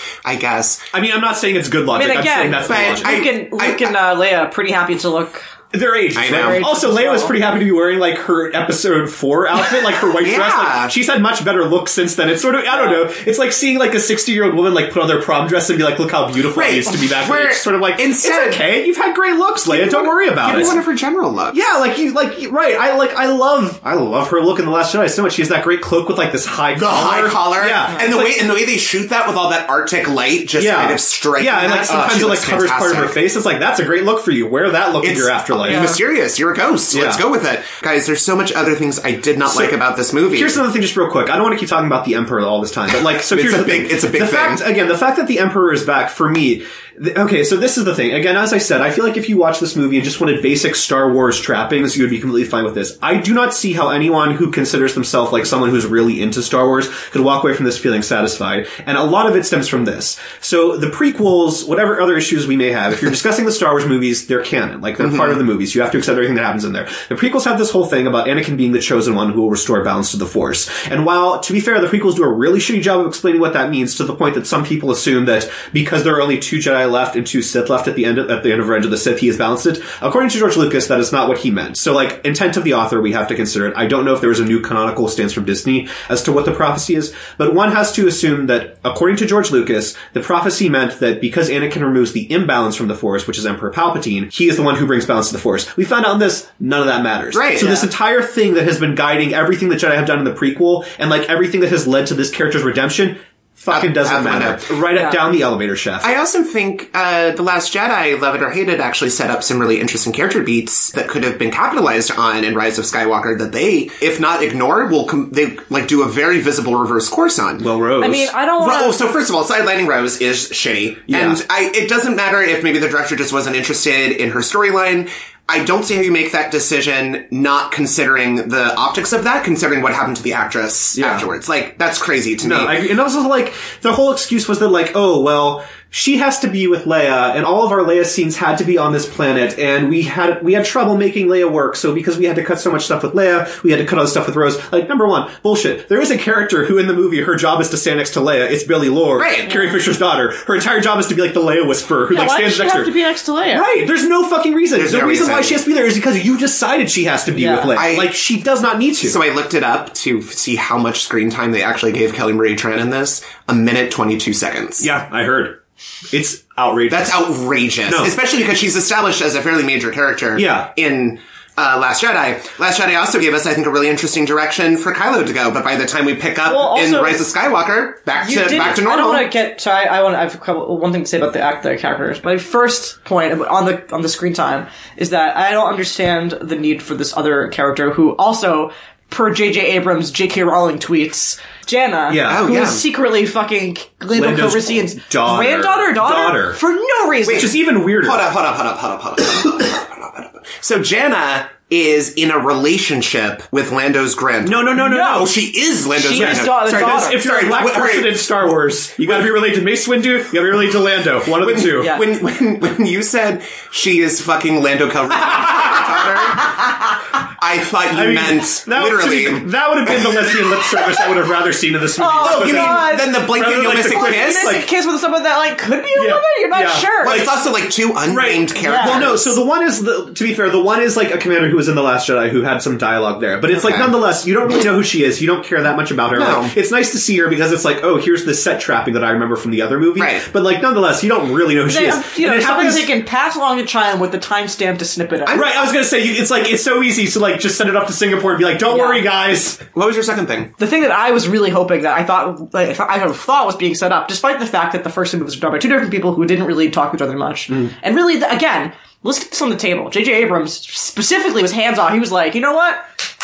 I guess. I mean, I'm not saying it's good logic. I uh, mean, am saying again, that's the but logic. I- Luke and, I- Luke and uh, Leia pretty happy to look. Their ages. I know. Right? Also, Their Leia ages as was well. pretty happy to be wearing like her episode four outfit, like her white Yeah. dress. Like she's had much better looks since then. It's sort of I don't know. It's like seeing like a sixty year old woman like put on their prom dress and be like, look how beautiful Right. I used to be back. Where then. It's sort of like instead- it's okay. You've had great looks, Leia. Don't worry about Give it. me one of her general looks. Yeah, like you, like you- right. I like, I love, I love her look in the Last Jedi so much. She has that great cloak with like this high, The collar. high collar, yeah, and the way and the way they shoot that with all that Arctic light, just yeah, kind of striking. yeah, and that, like oh, sometimes she it like looks covers part of her fantastic. face. It's like that's a great look for you. Wear that look in It's- uh, your afterlife. yeah. Mysterious, you're a ghost. Let's Yeah. go with it, guys. There's so much other things I did not like about this movie. Here's another thing, just real quick. I don't want to keep talking about the Emperor all this time, but like, so It's here's a the big- thing. it's a big the thing. Fact, again, the fact that the Emperor is back for me. th- okay, so this is the thing. Again, as I said, I feel like if you watch this movie and just wanted basic Star Wars trappings, you would be completely fine with this. I do not see how anyone who considers themselves like someone who's really into Star Wars could walk away from this feeling satisfied. And a lot of it stems from this. So the prequels, whatever other issues we may have, if you're discussing the Star Wars movies, they're canon. Like they're Mm-hmm. part of the movies. You have to accept everything that happens in there. The prequels have this whole thing about Anakin being the chosen one who will restore balance to the Force. And while, to be fair, the prequels do a really shitty job of explaining what that means to the point that some people assume that because there are only two Jedi left and two Sith left at the end of, at the end of Revenge of the Sith, he has balanced it. According to George Lucas, that is not what he meant. So, like, intent of the author, we have to consider it. I don't know if there is a new canonical stance from Disney as to what the prophecy is, but one has to assume that, according to George Lucas, the prophecy meant that because Anakin removes the imbalance from the Force, which is Emperor Palpatine, he is the one who brings balance to the Force. We found out in this, none of that matters. Right. So this Yeah. entire thing that has been guiding everything that Jedi have done in the prequel, and like everything that has led to this character's redemption, fucking Out- out doesn't the matter. Right up down the elevator shaft. I also think uh, The Last Jedi, love it or hate it, actually set up some really interesting character beats that could have been capitalized on in Rise of Skywalker that they, if not ignored, will com- they like do a very visible reverse course on. well, Rose. I mean, I don't want. Oh, so first of all, sidelining Rose is shitty, Yeah. and I, it doesn't matter if maybe the director just wasn't interested in her storyline. I don't see how you make that decision not considering the optics of that, considering what happened to the actress Yeah. afterwards. Like that's crazy to No, me. I, agree. and also like the whole excuse was that like, oh well, she has to be with Leia, and all of our Leia scenes had to be on this planet, and we had we had trouble making Leia work. So because we had to cut so much stuff with Leia, we had to cut all the stuff with Rose. Like number one, bullshit. There is a character who in the movie her job is to stand next to Leia. It's Billy Lord, Right. Carrie Fisher's daughter. Her entire job is to be like the Leia whisperer who Yeah, like why does stands she next to have her. to be next to Leia? Right, there's no fucking reason. There's the no reason, why reason. she has to be there is because you decided she has to be Yeah. with Leia. I- like she does not need to. So I looked it up to see how much screen time they actually gave Kelly Marie Tran in this. A minute 22 seconds. yeah, I heard. It's outrageous. That's outrageous. No. Especially because she's established as a fairly major character Yeah. in uh, Last Jedi. Last Jedi also gave us, I think, a really interesting direction for Kylo to go, but by the time we pick up Well, in also- Rise of Skywalker, back You to did- back to I normal. don't want to get. Sorry, I want. I have a couple, one thing to say about the act, the characters. My first point on the on the screen time is that I don't understand the need for this other character who also, per J.J. Abrams, J.K. Rowling tweets, Jana, Yeah. Oh, who yeah. is secretly fucking Lando Lando's Calrissian's daughter. granddaughter, daughter, Daughter. for no reason. which is even weirder. Hold up, hold up, hold up, hold up, hold up, hold up, hold up, hold up, hold up. So Janna is in a relationship with Lando's grand. No, no, no, No. no, no. Oh, she is Lando's She grand. is da- the Sorry, daughter. If you're a black wait, wait. person in Star Wars, you gotta be related to Mace Windu, you gotta be related to Lando. One of the two. yeah. when when when you said she is fucking Lando Calrissian's daughter, I thought you I mean, meant that, literally. to be- that would have been the lesbian lip service I would have rather seen in this movie. Oh, oh, But you then- God. mean then the blanket Rather you'll like miss the a quick kiss? Miss like- a kiss with someone that like could be a Yeah, woman. You're not yeah. sure. Well, it's also like two unnamed characters. Well, no. So the one is the, to be fair, the one is like a commander who was in the Last Jedi who had some dialogue there, but it's like Okay. nonetheless, you don't really know who she is. You don't care that much about her. No. Like, it's nice to see her because it's like, oh, here's the set trapping that I remember from the other movie. Right. But like nonetheless, you don't really know who she They- is. you And know, it something happens- they can pass along to China with the timestamp to snip it out. Right, I was gonna say you- it's like it's so easy to like just send it off to Singapore and be like, "Don't Yeah. worry, guys." what was your second thing? the thing that I was really hoping that I thought like, I have thought was being set up, despite the fact that the first two movies were done by two different people who didn't really talk to each other much, Mm. and really th- again, let's get this on the table. J.J. Abrams specifically was hands off. He was like, you know what?